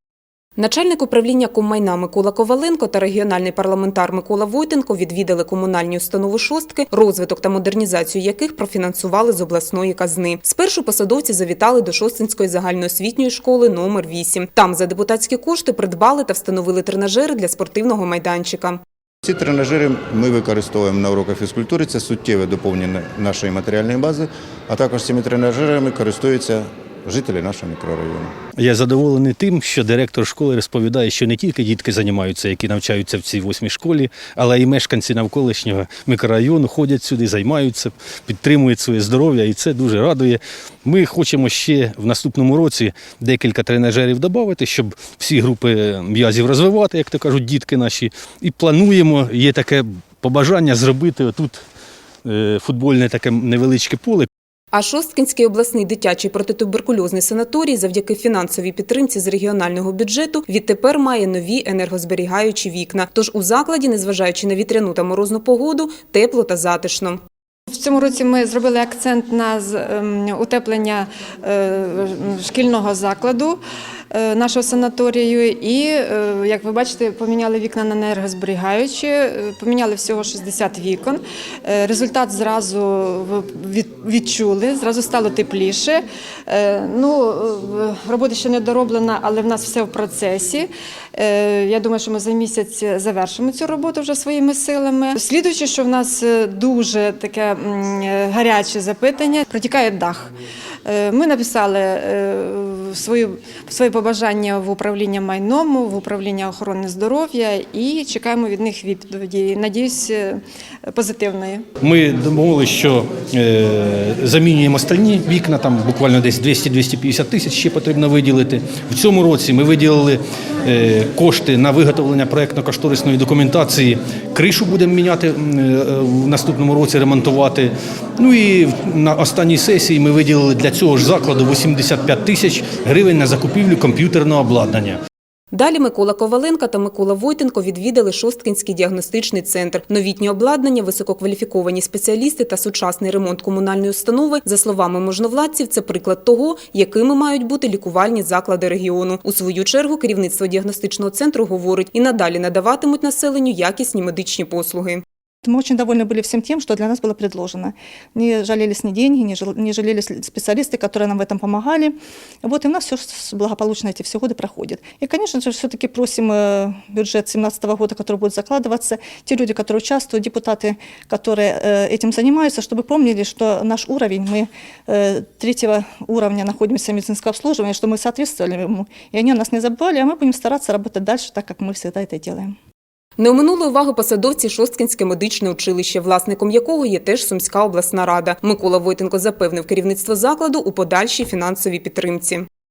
Начальник управління коммайна Микола Коваленко та регіональний парламентар Микола Войтенко відвідали комунальні установи шостки, розвиток та модернізацію яких профінансували з обласної казни. Спершу посадовці завітали до Шостинської загальноосвітньої школи номер 8. Там за депутатські кошти придбали та встановили тренажери для спортивного майданчика. Ці тренажери ми використовуємо на уроках фізкультури. Це суттєве доповнення нашої матеріальної бази, а також цими тренажерами користуються жителі нашого мікрорайону. Я задоволений тим, що директор школи розповідає, що не тільки дітки займаються, які навчаються в цій восьмій школі, але і мешканці навколишнього мікрорайону ходять сюди, займаються, підтримують своє здоров'я, і це дуже радує. Ми хочемо ще в наступному році декілька тренажерів додати, щоб всі групи м'язів розвивати, як то кажуть, дітки наші. І плануємо, є таке побажання зробити отут е, футбольне таке невеличке поле. А Шосткінський обласний дитячий протитуберкульозний санаторій завдяки фінансовій підтримці з регіонального бюджету відтепер має нові енергозберігаючі вікна. Тож у закладі, незважаючи на вітряну та морозну погоду, тепло та затишно. В цьому році ми зробили акцент на ем, утеплення е, шкільного закладу е, нашого санаторію. І, е, як ви бачите, поміняли вікна на енергозберігаючі, поміняли всього 60 вікон. Результат зразу від- відчули, зразу стало тепліше. Е, Ну, робота ще не дороблена, але в нас все в процесі. Е, Я думаю, що ми за місяць завершимо цю роботу вже своїми силами. Слідуючи, що в нас е, дуже таке гаряче запитання, протікає дах. Ми написали свої, свої побажання в управління майном, в управління охорони здоров'я і чекаємо від них відповіді. Надіюсь, е, позитивної. Ми домовилися, що е, замінюємо остальні вікна, там буквально десь 200-250 тисяч ще потрібно виділити. В цьому році ми виділили е, кошти на виготовлення проєктно-кошторисної документації. Кришу будемо міняти в наступному році, ремонтувати. Ну і на останній сесії ми виділили для цього ж закладу 85 тисяч гривень на закупівлю комп'ютерного обладнання. Далі Микола Коваленко та Микола Войтенко відвідали Шосткінський діагностичний центр. Новітнє обладнання, висококваліфіковані спеціалісти та сучасний ремонт комунальної установи, за словами можновладців, це приклад того, якими мають бути лікувальні заклади регіону. У свою чергу керівництво діагностичного центру говорить і надалі надаватимуть населенню якісні медичні послуги. Мы очень довольны были всем тем, что для нас было предложено. Не жалелись ни деньги, не жал- не жалелись специалисты, которые нам в этом помогали. Вот, и у нас все благополучно эти все годы проходит. И, конечно же, все-таки просим э, бюджет 2017 года, который будет закладываться, те люди, которые участвуют, депутаты, которые э, этим занимаются, чтобы помнили, что наш уровень, мы э, третьего уровня находимся в медицинском обслуживании, что мы соответствовали ему, и они нас не забывали, а мы будем стараться работать дальше, так как мы всегда это делаем. Не оминули уваги посадовці Шосткінське медичне училище, власником якого є теж Сумська обласна рада. Микола Войтенко запевнив керівництво закладу у подальшій фінансовій підтримці.